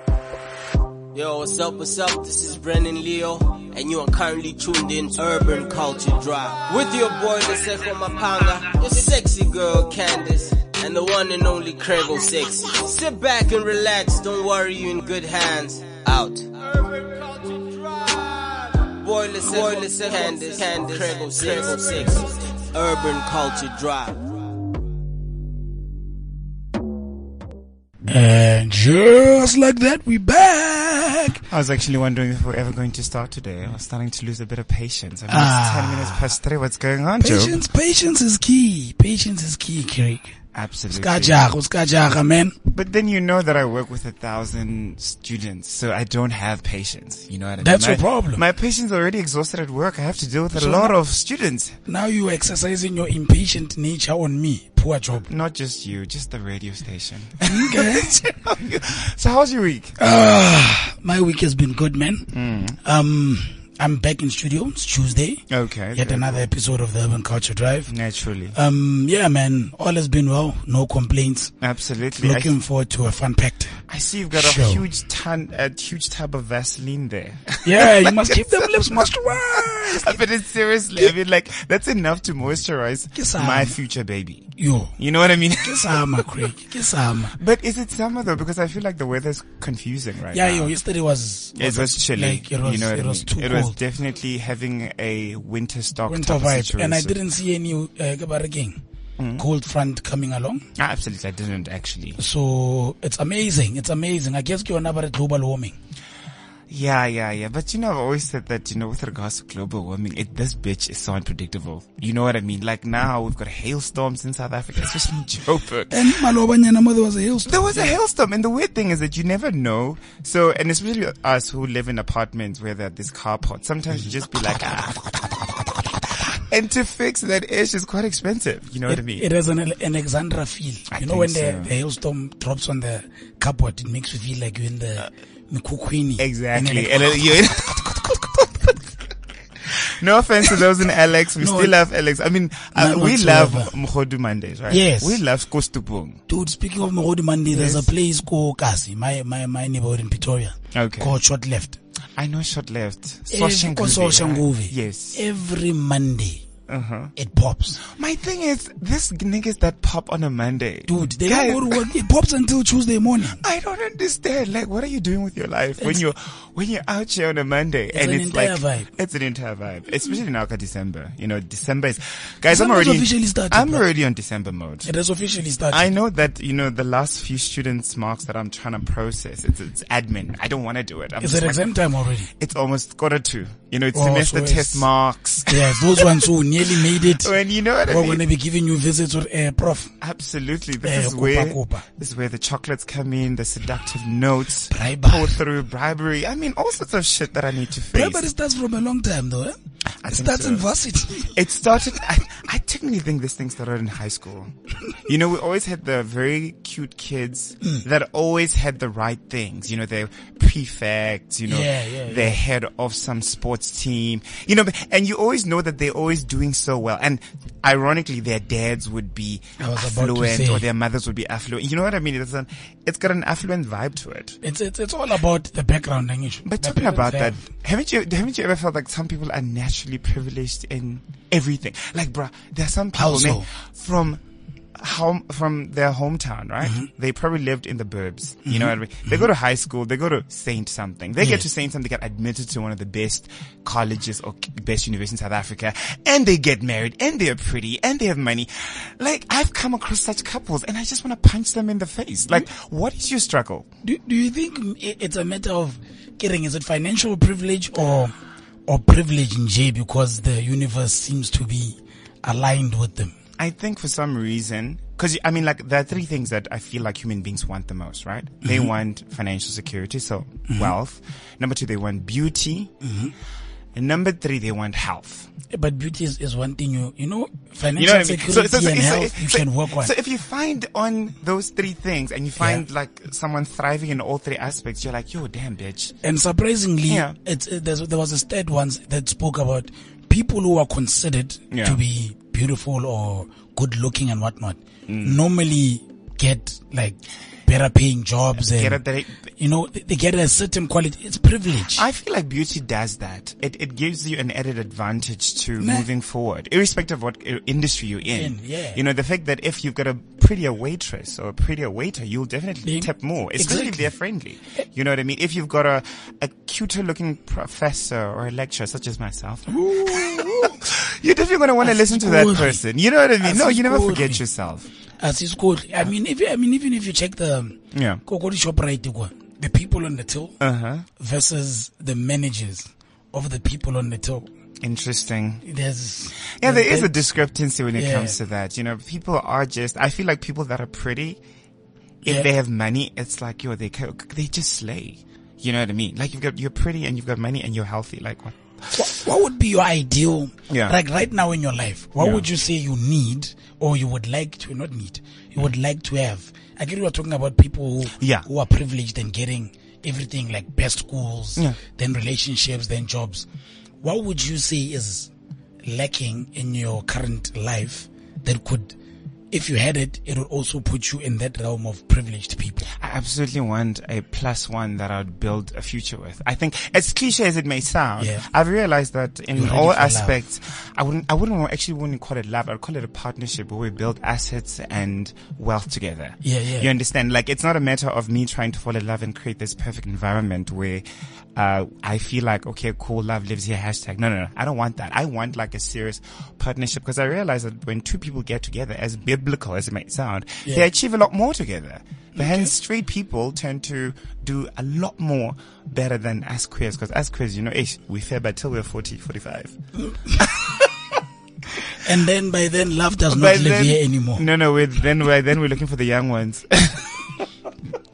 Yo, what's up, what's up? This is Brennan Leo, and you are currently tuned in to Urban Culture Drive. With your boy, Niseko Mapanga, your sexy girl, Candace, and the one and only Craig 06. Sit back and relax, don't worry, you're in good hands. Out. Urban Culture Drive! Boy, Niseko, Candace, Candace, Craig 06. Urban Culture Drive. And just like that, we back. I was actually wondering if we're ever going to start today. I was starting to lose a bit of patience. I mean, Ah. it's 10 minutes past 3. What's going on, Joe? Patience, patience is key. Patience is key, Craig. Absolutely. Skajaga, skajaga, man. But then you know that I work with a thousand students, so I don't have patience. You know what I mean? That's my, your problem. My patience is already exhausted at work. I have to deal with a So lot now- of students. Now you exercising your impatient nature on me. Poor job. Not just you, just the radio station. Okay. so how's your week? Ah, my week has been good, man. Mm. Um, I'm back in studio. It's Tuesday. Okay. Yet okay. another episode of the Urban Culture Drive. Naturally. Um, yeah, man. All has been well. No complaints. Absolutely. I, Looking forward to a fun packed. I see you've got a Sure. huge ton, a huge tub of Vaseline there. Yeah, you must keep them lips moisturized. but it's seriously, I mean, like, that's enough to moisturize Yes, um, my future baby. Yo. You know what I mean? Kisama, Craig. Kisama. but is it summer though? Because I feel like the weather's confusing right Yeah, now. yo, yesterday was. It was chilly. Like, it was, you know what it I was mean? too it cold. was definitely having a winter stock Winter type of vibe. And I situation. Mm-hmm. didn't see any, uh, Gabaraging cold front coming along. Ah, Absolutely, I didn't actually. So it's amazing. It's amazing. I guess you're about global warming. Yeah, yeah, yeah. But you know, I've always said that, you know, with regards to global warming, it, this bitch is so unpredictable. You know what I mean? Like now we've got hailstorms in South Africa, especially in Joburg. And Malobanyana, there was a hailstorm. There was a hailstorm, and the weird thing is that you never know. So, and especially us who live in apartments where there are these carports, sometimes you just be like, "Ah." and to fix that ish is quite expensive. You know what I It, mean? it has an Al- Alexandra feel. I you know when think the, so. the hailstorm drops on the cupboard, it makes you feel like you're in the Mikukwini. And exactly. then "Ah." And then you- no offense to those in Alex, we No, still love Alex. I mean, uh, None we love whatsoever. Mkhodu Mondays, right? Yes. we love Kostupung. Dude, speaking of Morodi Monday, there's Yes. a place called Kasi, my, my, my neighborhood in Pretoria. Okay. Called Short Left. I know short left. Ev- called Soshanguve, Soshanguve. right? Yes. Every Monday, Uh huh. it pops. My thing is, this niggas that pop on a Monday, Dude, they Guys- don't go to work. It pops until Tuesday morning. I don't understand. Like, what are you doing with your life when It's- you're when you're out here on a Monday and an it's entire like vibe. it's an entire vibe, especially now at December. You know, December is guys. I'm December's already officially started, I'm bro. already on December mode. It has officially started. I know that you know the last few students' marks that I'm trying to process. It's, it's admin. I don't want to do it. I'm Is just it like, exam time already? It's almost quarter to. You know, it's Oh, semester so it's- test marks. Yeah, those ones who nearly made it, When you know what I we're mean. going to be giving you visits with uh, prof. Absolutely. Eh, This is Copa, where Copa. this is where the chocolates come in, the seductive notes, Bribery. pull through bribery. I mean, all sorts of shit that I need to face. Remember, it starts from a long time though, I eh? It think starts so. in varsity. It started. I, I technically think this thing started in high school. You know, we always had the very cute kids Mm. that always had the right things. You know, they're prefects. You know, Yeah, yeah, they're head of some sports team. You know, and you always know that they're always doing so well. And ironically, their dads would be I was about to affluent, say. or their mothers would be affluent. You know what I mean? It's an, it's got an affluent vibe to it. It's, it's, it's all about the background language. But talking about that, haven't you haven't you ever felt like some people are naturally privileged in everything? Like, bruh, there are some How people man, so? from home from their hometown, right? They probably lived in the burbs. You know what I mean? They go to high school, they go to Saint something. They Yeah. get to Saint something, get admitted to one of the best colleges or best universities in South Africa, and they get married, and they're pretty, and they have money. Like, I've come across such couples, and I just want to punch them in the face. Like, what is your struggle? Do, do you think m- i- it's a matter of getting, is it financial privilege or, or privilege in J because the universe seems to be aligned with them? I think for some reason, because I mean, like there are three things that I feel like human beings want the most, right? They Mm-hmm. want financial security, so wealth. Number two, they want beauty. Mm-hmm. And number three, they want health. Eh, But beauty is, is one thing you, you know, financial You know what I mean? security So, so, so, and so- health you so- can work on. so if you find on those three things and you find like someone thriving in all three aspects, you're like, yo, damn bitch. and surprisingly, Yeah. it's, it, there's, there was a stat once that spoke about people who are considered Yeah. to be beautiful or good looking and whatnot normally get like better paying jobs and Get it that it- you know they, they get a certain quality. It's privilege. I feel like beauty does that. It, it gives you an added advantage to Nah. moving forward, irrespective of what uh, industry you're in. In, yeah. You know, the fact that if you've got a prettier waitress or a prettier waiter, you'll definitely Yeah. tip more, especially if Exactly. they're friendly. You know what I mean? If you've got a, a cuter looking professor or a lecturer, such as myself, you're definitely going to want to listen to that Asikhuri. person. You know what I mean? No, you never Asikhuri. forget yourself. As it's good. I mean, if you, I mean, even if you check the Yeah. go go to shop right, the people on the till Uh-huh. versus the managers of the people on the till. Interesting. There's Yeah, there is a that- discrepancy when it Yeah. comes to that. You know, people are just, I feel like people that are pretty, if Yeah. they have money, it's like, yo, they, ca- they just slay. You know what I mean? Like you've got, you're pretty and you've got money and you're healthy. Like what? what, what would be your ideal? Yeah. Like right now in your life, what Yeah. would you say you need or you would like to not need? You would like to have. I get you are talking about people who Yeah. who are privileged and getting everything like best schools, Yeah. then relationships, then jobs. What would you say is lacking in your current life that could if you had it, it would also put you in that realm of privileged people. I absolutely want a plus one that I'd build a future with. I think as cliche as it may sound, Yeah. I've realized that in all You're ready for love. aspects, I wouldn't, I wouldn't want- actually wouldn't call it love. I'd call it a partnership where we build assets and wealth together. Yeah, yeah. You understand? Like it's not a matter of me trying to fall in love and create this perfect environment where, uh, I feel like, okay, cool, love lives here, hashtag. No, no, no. I don't want that. I want like a serious partnership because I realize that when two people get together, as biblical as it may sound, they Yeah. achieve a lot more together. But hence, straight people tend to do a lot more better than us queers, because us queers, you know, ish, we fare but till we're 40, 45. And then by then love does not By live here anymore. No, no, we're, then we're, then we're looking for the young ones.